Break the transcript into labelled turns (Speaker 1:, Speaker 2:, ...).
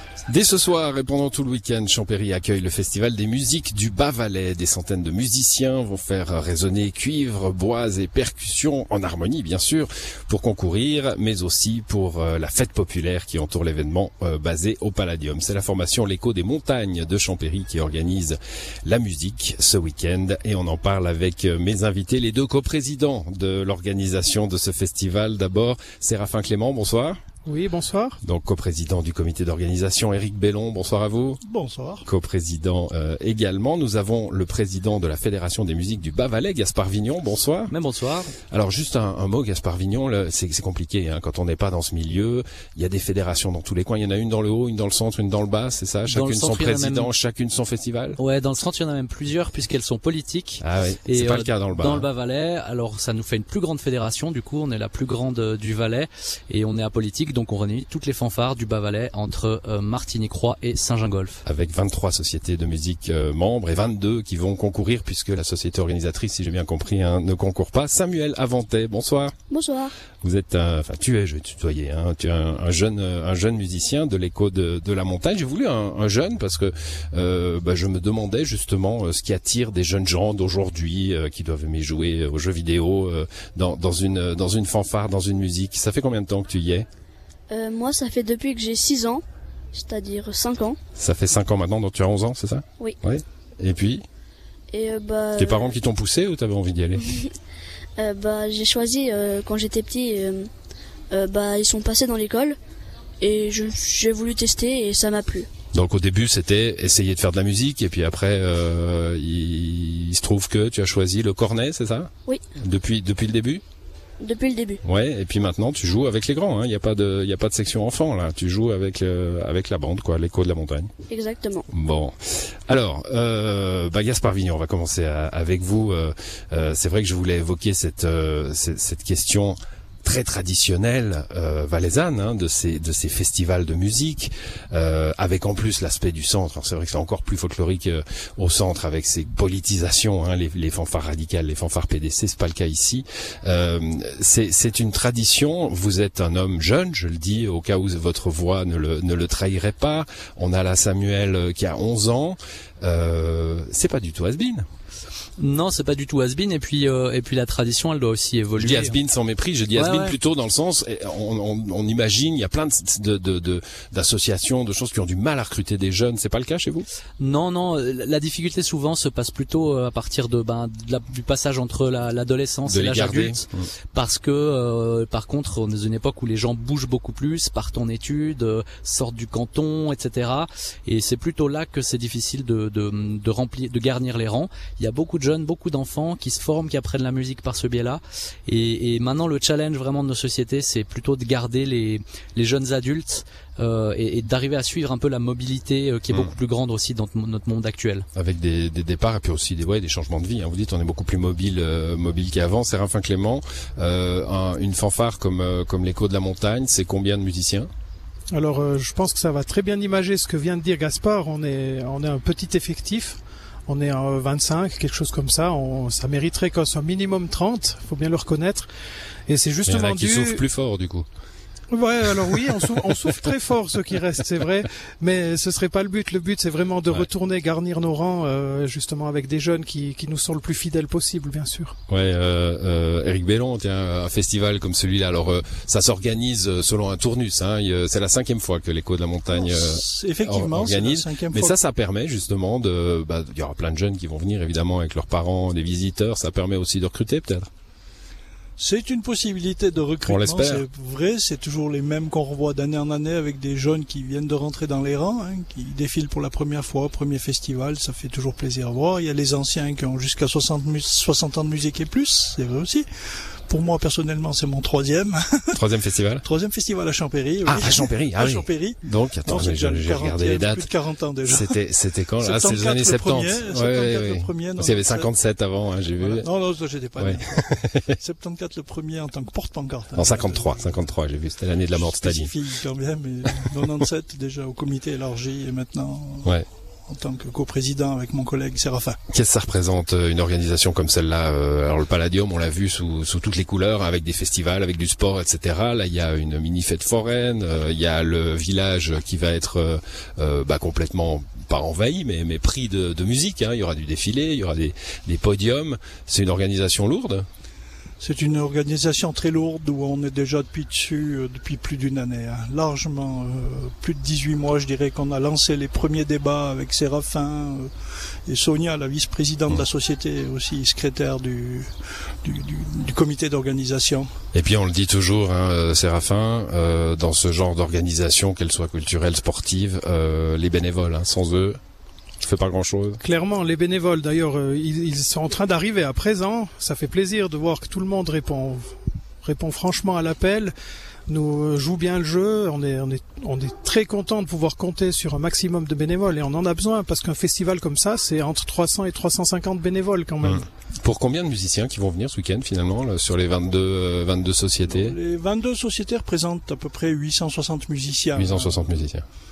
Speaker 1: Dès ce soir et pendant tout le week-end, Champéry accueille le festival des musiques du Bas-Valais. Des centaines de musiciens vont faire résonner cuivre, bois et percussions en harmonie, bien sûr, pour concourir, mais aussi pour euh, la fête populaire qui entoure l'événement euh, basé au Palladium. C'est la formation L'écho des montagnes de Champéry qui organise la musique ce week-end et on en parle avec euh, mes invités, les deux coprésidents de l'organisation de ce festival. D'abord, Séraphin Clément, bonsoir.
Speaker 2: Oui, bonsoir.
Speaker 1: Donc coprésident du comité d'organisation, Éric Bellon, bonsoir à vous.
Speaker 2: Bonsoir.
Speaker 1: Coprésident euh, également. Nous avons le président de la Fédération des musiques du Bas-Valais, Gaspard Vignon, bonsoir.
Speaker 3: Même bonsoir.
Speaker 1: Alors juste un, un mot, Gaspard Vignon, c'est compliqué hein, quand on n'est pas dans ce milieu. Il y a des fédérations dans tous les coins. Il y en a une dans le haut, une dans le centre, une dans le bas, c'est ça? Chacune son président, chacune son festival?
Speaker 3: Ouais, dans le centre, il y en a même plusieurs puisqu'elles sont politiques.
Speaker 1: Ah oui, c'est pas le cas dans le bas.
Speaker 3: Dans le
Speaker 1: hein.
Speaker 3: Bas-Valais, alors ça nous fait une plus grande fédération, du coup on est la plus grande euh, du Valais et on est apolitique, donc on réunit toutes les fanfares du Bas-Valais entre euh, Martigny-Croix et Saint-Gingolf.
Speaker 1: Avec 23 sociétés de musique euh, membres et 22 qui vont concourir puisque la société organisatrice, si j'ai bien compris, hein, ne concourt pas. Samuel Avantet, bonsoir.
Speaker 4: Bonsoir.
Speaker 1: Vous êtes, un, enfin tu es, je vais tutoyer, hein, tu es un, un, jeune, un jeune musicien de l'écho de, de, la montagne. J'ai voulu un, un, jeune parce que euh, bah, je me demandais justement euh, ce qui attire des jeunes gens d'aujourd'hui euh, qui doivent aimer jouer aux jeux vidéo, euh, dans, dans une dans une fanfare, dans une musique. Ça fait combien de temps que tu y es?
Speaker 4: Euh, Moi, ça fait depuis que j'ai 6 ans, c'est-à-dire 5 ans.
Speaker 1: Ça fait 5 ans maintenant, donc tu as 11 ans, c'est ça?
Speaker 4: Oui.
Speaker 1: Et puis?
Speaker 4: Et euh, bah,
Speaker 1: Tes parents qui t'ont poussé ou t'avais envie d'y aller?
Speaker 4: Euh, Bah, j'ai choisi quand j'étais petit. bah, ils sont passés dans l'école et j'ai voulu tester et ça m'a plu.
Speaker 1: Donc au début c'était essayer de faire de la musique et puis après euh, il, il se trouve que tu as choisi le cornet, c'est ça?
Speaker 4: Oui.
Speaker 1: Depuis depuis le début?
Speaker 4: Depuis le début.
Speaker 1: Ouais. Et puis maintenant tu joues avec les grands. hein. Il n'y a pas de il y a pas de section enfant là. Tu joues avec euh, avec la bande quoi, l'écho de la montagne.
Speaker 4: Exactement.
Speaker 1: Bon, alors, euh, bah Gaspard Vignon, on va commencer à- avec vous. Euh, euh, c'est vrai que je voulais évoquer cette euh, cette, cette question très traditionnelle euh, valaisanne hein, de ces de ces festivals de musique, euh, avec en plus l'aspect du centre. C'est vrai que c'est encore plus folklorique euh, au centre avec ces politisations, hein, les, les fanfares radicales, les fanfares PDC. C'est pas le cas ici. Euh, c'est une tradition. Vous êtes un homme jeune, je le dis au cas où votre voix ne le ne le trahirait pas. On a là Samuel euh, qui a 11 ans. Euh, c'est pas du tout has-been.
Speaker 3: Non, c'est pas du tout has-been et puis euh, et puis la tradition, elle doit aussi
Speaker 1: Je
Speaker 3: évoluer.
Speaker 1: dis has-been sans mépris, je dis has-been
Speaker 3: ouais.
Speaker 1: plutôt dans le sens, on, on, on imagine, il y a plein de, de, de, d'associations, de choses qui ont du mal à recruter des jeunes. C'est pas le cas chez vous?
Speaker 3: Non, non, la difficulté souvent se passe plutôt euh, à partir de, ben, de la- du passage entre la- l'adolescence et l'âge adulte. Parce que, euh, par contre, on est dans une époque où les gens bougent beaucoup plus, partent en études, euh, sortent du canton, etc. Et c'est plutôt là que c'est difficile de, de, de remplir, de garnir les rangs. Il y a beaucoup de jeunes, beaucoup d'enfants qui se forment, qui apprennent la musique par ce biais-là. Et, et maintenant, le challenge vraiment de nos sociétés, c'est plutôt de garder les, les jeunes adultes euh, et, et d'arriver à suivre un peu la mobilité euh, qui est
Speaker 1: Mm.
Speaker 3: beaucoup plus grande aussi dans notre- monde actuel.
Speaker 1: avec des, des départs et puis aussi des, ouais, des changements de vie. hein. Vous dites on est beaucoup plus mobile, euh, mobile qu'avant. Séraphin Clément, euh, un- une fanfare comme, euh, comme l'écho de la montagne, c'est combien de musiciens?
Speaker 2: Alors, euh, je pense que ça va très bien imager ce que vient de dire Gaspard. On est, on est un petit effectif. On est à 25, quelque chose comme ça. On, ça mériterait qu'on soit minimum 30. Faut bien le reconnaître. Et c'est
Speaker 1: Il y en
Speaker 2: justement
Speaker 1: a qui
Speaker 2: dû.
Speaker 1: souffrent plus fort du coup.
Speaker 2: Ouais, alors oui, on souffre, on souffre très fort ceux qui restent, c'est vrai, mais ce serait pas le but. Le but, c'est vraiment de
Speaker 1: Ouais.
Speaker 2: retourner garnir nos rangs, euh, justement avec des jeunes qui, qui nous sont le plus fidèles possible, bien sûr.
Speaker 1: Ouais, euh, euh, Eric Bellon, tiens, un festival comme celui-là. Alors, euh, ça s'organise euh, selon un tournus. Hein. C'est la cinquième fois que l'écho de la montagne. euh,
Speaker 5: Effectivement, la
Speaker 1: organise,
Speaker 5: cinquième
Speaker 1: Mais
Speaker 5: fois.
Speaker 1: ça, ça permet justement de. bah, Il y aura plein de jeunes qui vont venir évidemment avec leurs parents, des visiteurs. Ça permet aussi de recruter peut-être.
Speaker 5: C'est une possibilité de recrutement, c'est vrai, c'est toujours les mêmes qu'on revoit d'année en année avec des jeunes qui viennent de rentrer dans les rangs, hein, qui défilent pour la première fois, premier festival, ça fait toujours plaisir à voir. Il y a les anciens qui ont jusqu'à 60, mus- 60 ans de musique et plus, c'est vrai aussi. Pour moi, personnellement, c'est mon troisième.
Speaker 1: Troisième festival.
Speaker 5: troisième festival à Champéry. oui.
Speaker 1: Ah, à Champéry. Ah
Speaker 5: à
Speaker 1: oui.
Speaker 5: Champéry.
Speaker 1: Donc, attends, j'ai regardé
Speaker 5: 40e,
Speaker 1: les
Speaker 5: Plus
Speaker 1: dates.
Speaker 5: de 40 ans déjà.
Speaker 1: C'était c'était quand là Ah, C'est les
Speaker 5: 74
Speaker 1: années
Speaker 5: le
Speaker 1: 70.
Speaker 5: premier,
Speaker 1: Ouais,
Speaker 5: 74
Speaker 1: ouais,
Speaker 5: le premier,
Speaker 1: Parce qu'il y avait
Speaker 5: donc ça-
Speaker 1: 57 avant, hein, j'ai vu.
Speaker 5: Non, non, ça, j'étais pas
Speaker 1: Ouais.
Speaker 5: né. 74 le premier en tant que porte-pancarte. hein.
Speaker 1: En 53, 53, j'ai vu. C'était l'année de la mort de Staline.
Speaker 5: Quand même, mais 97 déjà au comité élargi et maintenant
Speaker 1: Ouais.
Speaker 5: En tant que coprésident avec mon collègue Séraphin.
Speaker 1: Qu'est-ce que ça représente euh, une organisation comme celle-là euh, Alors le Palladium, on l'a vu sous, toutes les couleurs, avec des festivals, avec du sport, etc. Là, il y a une mini fête foraine, euh, il y a le village qui va être bah, complètement pas envahi, mais, mais pris de, de musique. hein. Il y aura du défilé, il y aura des, des podiums. C'est une organisation lourde?
Speaker 5: C'est une organisation très lourde où on est déjà depuis dessus euh, depuis plus d'une année, hein. largement euh, plus de 18 mois, je dirais qu'on a lancé les premiers débats avec Séraphin euh, et Sonia, la vice-présidente de la société, aussi secrétaire du, du, comité d'organisation.
Speaker 1: Et puis on le dit toujours, hein, Séraphin, dans ce genre d'organisation, qu'elle soit culturelle, sportive, les bénévoles, hein, sans eux, on fait pas grand-chose.
Speaker 2: Clairement, les bénévoles, d'ailleurs, euh, ils, ils sont en train d'arriver à présent. Ça fait plaisir de voir que tout le monde répond, répond franchement à l'appel, nous euh, joue bien le jeu. On est, on est, on est très content de pouvoir compter sur un maximum de bénévoles et on en a besoin parce qu'un festival comme ça, c'est entre 300 et 350 bénévoles quand même.
Speaker 1: Mmh. Pour combien de musiciens qui vont venir ce week-end finalement là, sur les 22, euh, 22 sociétés?
Speaker 5: Les 22 sociétés représentent à peu près 860 musiciens.
Speaker 1: 860 musiciens.